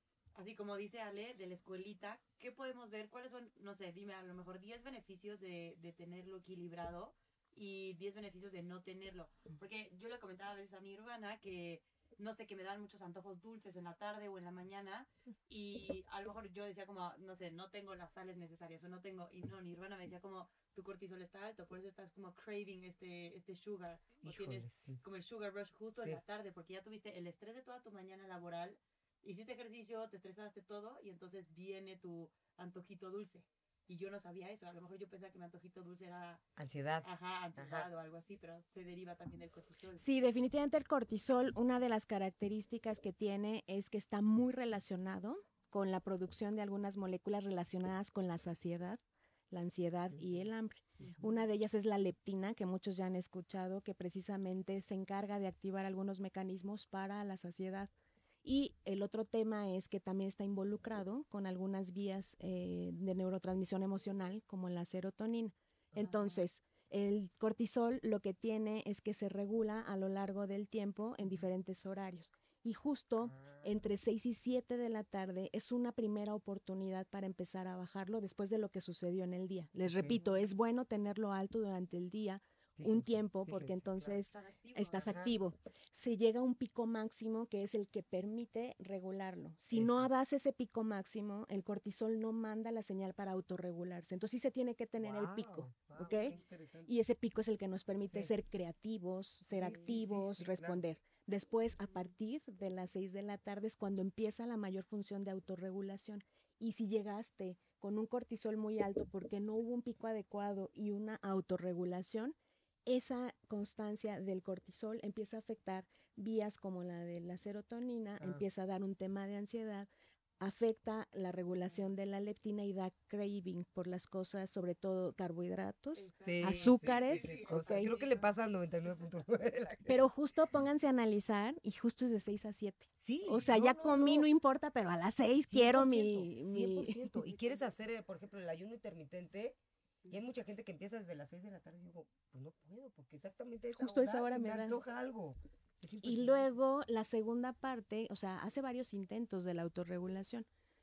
así como dice Ale, de la escuelita, ¿qué podemos ver? ¿Cuáles son, no sé, dime a lo mejor 10 beneficios de, de tenerlo equilibrado y 10 beneficios de no tenerlo? Porque yo le comentaba a veces a mi hermana que, no sé, que me dan muchos antojos dulces en la tarde o en la mañana y a lo mejor yo decía como, no sé, no tengo las sales necesarias o no tengo, y no, mi hermana me decía como, tu cortisol está alto, por eso estás como craving este, este sugar o Híjole, tienes sí. como el sugar rush justo Sí. en la tarde, porque ya tuviste el estrés de toda tu mañana laboral, hiciste ejercicio, te estresaste todo y entonces viene tu antojito dulce. Y yo no sabía eso, a lo mejor yo pensaba que mi antojito dulce era, Ansiedad. ajá, ansiedad o algo así, pero se deriva también del cortisol. Sí, definitivamente el cortisol, una de las características que tiene es que está muy relacionado con la producción de algunas moléculas relacionadas con la saciedad, la ansiedad y el hambre. Una de ellas es la leptina, que muchos ya han escuchado, que precisamente se encarga de activar algunos mecanismos para la saciedad. Y el otro tema es que también está involucrado con algunas vías eh, de neurotransmisión emocional, como la serotonina. Entonces, el cortisol lo que tiene es que se regula a lo largo del tiempo en diferentes horarios. Y justo Ah, entre 6 y 7 de la tarde es una primera oportunidad para empezar a bajarlo después de lo que sucedió en el día. Les repito, es bueno tenerlo alto durante el día un tiempo porque entonces Estás activo, estás ajá. activo. Se llega a un pico máximo que es el que permite regularlo. Si no das ese pico máximo, el cortisol no manda la señal para autorregularse. Entonces sí se tiene que tener el pico, guau, ¿ok? Y ese pico es el que nos permite Sí. ser creativos, ser Sí, sí, sí, activos, claro. responder. Después, a partir de las 6 de la tarde es cuando empieza la mayor función de autorregulación. Y si llegaste con un cortisol muy alto porque no hubo un pico adecuado y una autorregulación, esa constancia del cortisol empieza a afectar vías como la de la serotonina, Ah. empieza a dar un tema de ansiedad, afecta la regulación de la leptina y da craving por las cosas, sobre todo carbohidratos. Sí, azúcares, sí, sí. Creo que le pasa al 99.9 de la gente. Pero justo pónganse a analizar y justo es de 6 a 7. Sí, O sea, no, ya no, comí, no, no. importa, pero a las 6 quiero mi... 100%, mi- 100%. Y quieres hacer, eh, por ejemplo, el ayuno intermitente. Y hay mucha gente que empieza desde las 6 de la tarde y digo, pues no puedo, porque exactamente a esa Justo a esa hora hora se me da. antoja algo. Y luego la segunda parte, o sea, hace varios intentos de la autorregulación,